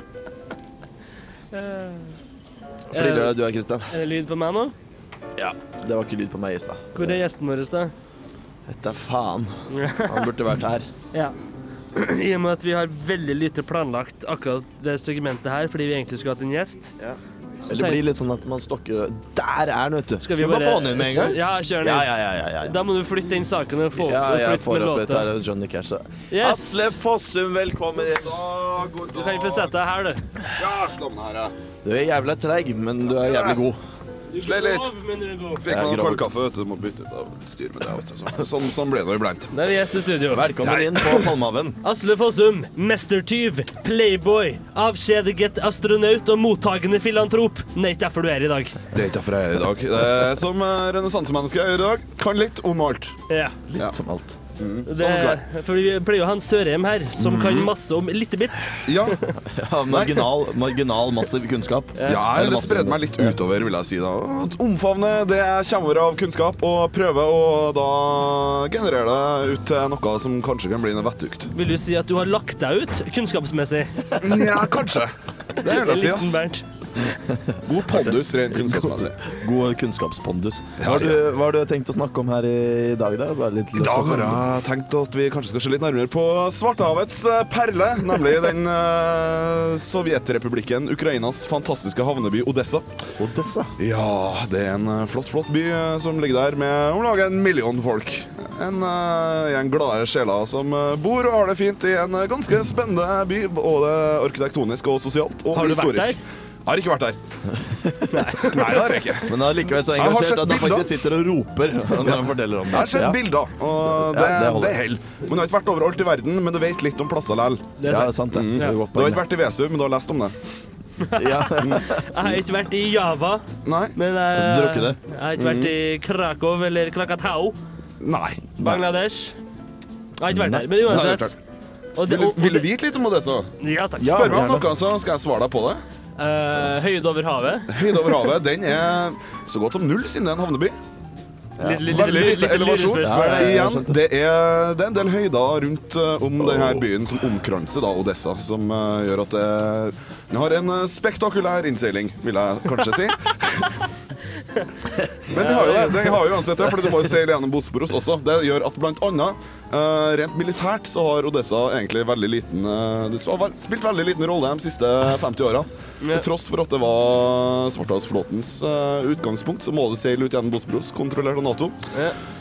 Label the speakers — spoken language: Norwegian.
Speaker 1: Flirer du av, Kristian?
Speaker 2: Er det lyd på meg nå?
Speaker 1: Eh. Ja. Det var ikke lyd på meg i stad.
Speaker 2: Hvor er gjesten vår, da?
Speaker 1: Dette er faen. Han burde vært her.
Speaker 2: Ja. I og med at vi har veldig lite planlagt akkurat det segmentet her, fordi vi egentlig skulle hatt en gjest.
Speaker 1: Eller det blir litt sånn at man stokker Der er han, vet du. Skal vi bare få han inn med en gang?
Speaker 2: Ja, kjør den
Speaker 1: Ja,
Speaker 2: inn.
Speaker 1: ja, ja. ja, ja, ja.
Speaker 2: Da må du flytte den saken og få
Speaker 1: Ja, jeg
Speaker 2: flytte
Speaker 1: får
Speaker 2: med
Speaker 1: opp dette
Speaker 2: låta.
Speaker 1: her, Johnny Cash. da.
Speaker 2: Yes.
Speaker 1: Atle Fossum, velkommen. inn.
Speaker 3: dag, god
Speaker 2: Du kan ikke få sette deg her, du.
Speaker 3: Ja, slå den her, ja.
Speaker 1: Du er jævla treig, men du er jævlig god.
Speaker 3: Slei litt.
Speaker 2: litt.
Speaker 1: Jeg
Speaker 3: Fikk meg
Speaker 1: er
Speaker 3: noe
Speaker 1: gravid.
Speaker 3: kald kaffe, vet du. Må bytte ut av styr med det. Vet du. Så- Sånn, sånn ble det nå iblant.
Speaker 2: Da er vi gjest i studio.
Speaker 1: Velkommen inn på Palmehaven.
Speaker 2: Asle Fossum, mestertyv, playboy, avskjediget astronaut og mottagende filantrop. Nei, ikke derfor du er i dag.
Speaker 3: Det er ikke derfor jeg er her i dag. Eh, Som eh, renessansemenneske er jeg her i dag. Kan litt om alt.
Speaker 2: Ja.
Speaker 3: Ja.
Speaker 1: Som alt. sånn
Speaker 2: Det, for vi pleier jo å ha en Sørheim her, som
Speaker 1: Mhm.
Speaker 2: kan masse om lite bitt.
Speaker 3: Ja.
Speaker 1: Ja, marginal, marginal massiv kunnskap.
Speaker 3: ja eller spredde meg litt utover, vil jeg si. da. Omfavne det jeg kommer av kunnskap, og prøve å da generere det ut til noe som kanskje kan bli en vettugt.
Speaker 2: Vil du si at du har lagt deg ut kunnskapsmessig?
Speaker 3: Ja, kanskje. Det vil jeg si.
Speaker 2: Liten
Speaker 3: ass.
Speaker 2: Bernt.
Speaker 3: God pondus rent kunnskapsmessig.
Speaker 1: Altså, God kunnskapspondus. Hva
Speaker 3: Ja,
Speaker 1: har du, hva har du tenkt å snakke om her i dag, da? Bare litt
Speaker 3: I dag har
Speaker 1: jeg
Speaker 3: jeg tenkt at vi kanskje skal se litt nærmere på Svartehavets eh, perle, nemlig den eh, sovjetrepublikken Ukrainas fantastiske havneby Odessa.
Speaker 1: Odessa.
Speaker 3: Ja, det er en eh, flott, flott by eh, som ligger der med om lag en million folk. En eh, gjeng glade sjeler som eh, bor og har det fint i en eh, ganske spennende by, både arkitektonisk og sosialt og
Speaker 2: Har du vært
Speaker 3: historisk.
Speaker 2: der?
Speaker 3: Jeg har ikke vært der. Nei, Nei det har jeg ikke.
Speaker 1: Men han er likevel så
Speaker 3: Jeg har
Speaker 1: engasjert at
Speaker 3: sett
Speaker 1: han
Speaker 3: bilder.
Speaker 1: faktisk sitter og roper når han forteller om det.
Speaker 3: Jeg har sett
Speaker 1: Ja.
Speaker 3: bilder, og det,
Speaker 1: Ja, det holder.
Speaker 3: det holder. Men du har ikke vært overalt i verden, men du vet litt om plasser likevel.
Speaker 2: Det er
Speaker 1: Ja, det er
Speaker 2: sant.
Speaker 1: sant det.
Speaker 3: Mm.
Speaker 1: det. er
Speaker 3: Du
Speaker 1: godt
Speaker 3: har
Speaker 1: poeng,
Speaker 3: ikke vært i Vesu, men du har lest om
Speaker 1: da.
Speaker 3: det?
Speaker 1: Ja.
Speaker 2: Jeg har ikke vært i Java,
Speaker 3: Nei.
Speaker 2: men jeg,
Speaker 1: Drukket det.
Speaker 2: jeg har ikke vært i Krakow eller Krakatau,
Speaker 3: Mm. Nei.
Speaker 2: Bangladesh. Jeg har ikke vært der, men
Speaker 3: Nei, det er
Speaker 2: uansett.
Speaker 3: klart.
Speaker 2: Og det-
Speaker 3: Vil,
Speaker 2: og- og
Speaker 3: vil du
Speaker 2: det-
Speaker 3: vite litt om det, så?
Speaker 2: Ja, takk.
Speaker 1: Ja.
Speaker 3: Spør meg om
Speaker 1: gjerne.
Speaker 3: noe, så skal jeg svare deg på det.
Speaker 2: Eh, høyde over havet.
Speaker 3: Høyde over havet, den er så godt som null, siden det er en havneby.
Speaker 2: Litt, litt, litt,
Speaker 3: Veldig
Speaker 2: litt,
Speaker 3: lite
Speaker 2: litt
Speaker 3: elevasjon.
Speaker 2: lurespørsmål.
Speaker 1: Ja, ja, ja.
Speaker 3: Igjen, det er, det er en del høyder rundt eh, om denne byen som omkranser da, Odessa, som eh, gjør at det den har en eh, spektakulær innseiling, vil jeg kanskje si. Men den har jo det, den har jo uansett det, for du må jo seile gjennom Bosporos også. Det gjør at blant annet eh, rent militært så har Odessa egentlig veldig liten eh, Det har vel- spilt veldig liten rolle de siste 50 åra. Til tross for at det var Svartehavsflåtens eh, utgangspunkt, så må du seile ut gjennom Bosporos, kontrollert av Nato.
Speaker 2: Ja.